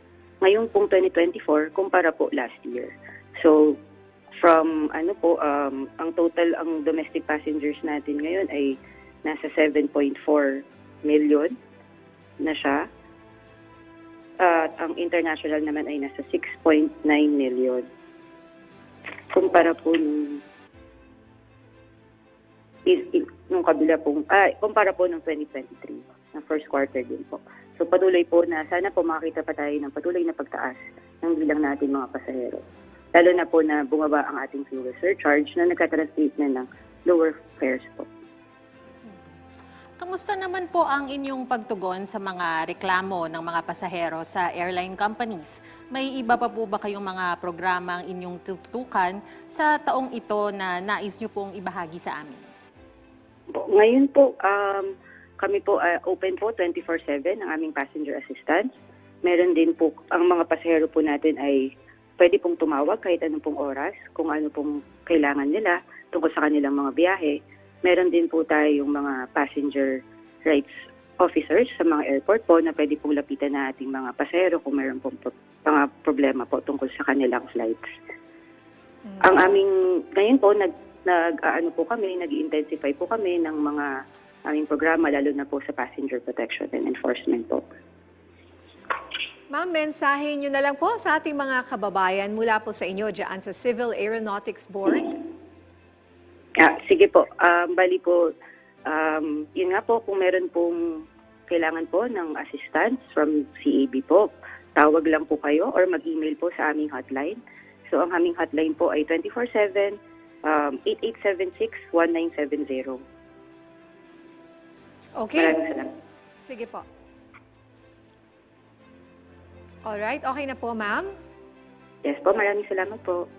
ngayong pong 2024 kumpara po last year. So, from ano po, um, ang total, ang domestic passengers natin ngayon ay nasa 7.4 million na siya. At ang international naman ay nasa 6.9 million. Kumpara po nung is, is, nung kabila pong, ah, kumpara po nung 2023, na first quarter din po. So patuloy po na, sana po makakita pa tayo ng patuloy na pagtaas ng bilang natin mga pasahero. Lalo na po na bumaba ang ating fuel surcharge na nagka-translate na ng lower fares po. Kamusta naman po ang inyong pagtugon sa mga reklamo ng mga pasahero sa airline companies? May iba pa po ba kayong mga programa ang inyong tututukan sa taong ito na nais nyo pong ibahagi sa amin? Po, Ngayon po, um, kami po uh, open po 24-7 ang aming passenger assistance. Meron din po, ang mga pasahero po natin ay pwede pong tumawag kahit anong pong oras kung ano pong kailangan nila tungkol sa kanilang mga biyahe. Meron din po tayong mga passenger rights officers sa mga airport po na pwede pong lapitan na ating mga pasahero kung meron pong pro- mga problema po tungkol sa kanilang flights. Ang aming, ngayon po, nag, nag ano po kami, nag-intensify po kami ng mga aming programa, lalo na po sa passenger protection and enforcement po. Ma'am, mensahe nyo na lang po sa ating mga kababayan mula po sa inyo dyan sa Civil Aeronautics Board. Ah, sige po, um, bali po, um, yun nga po, kung meron pong kailangan po ng assistance from CAB po, tawag lang po kayo or mag-email po sa aming hotline. So, ang aming hotline po ay 24-7, um, 8876-1970. Okay? Maraming salamat. Sige po. Alright, okay na po, ma'am? Yes po, maraming salamat po.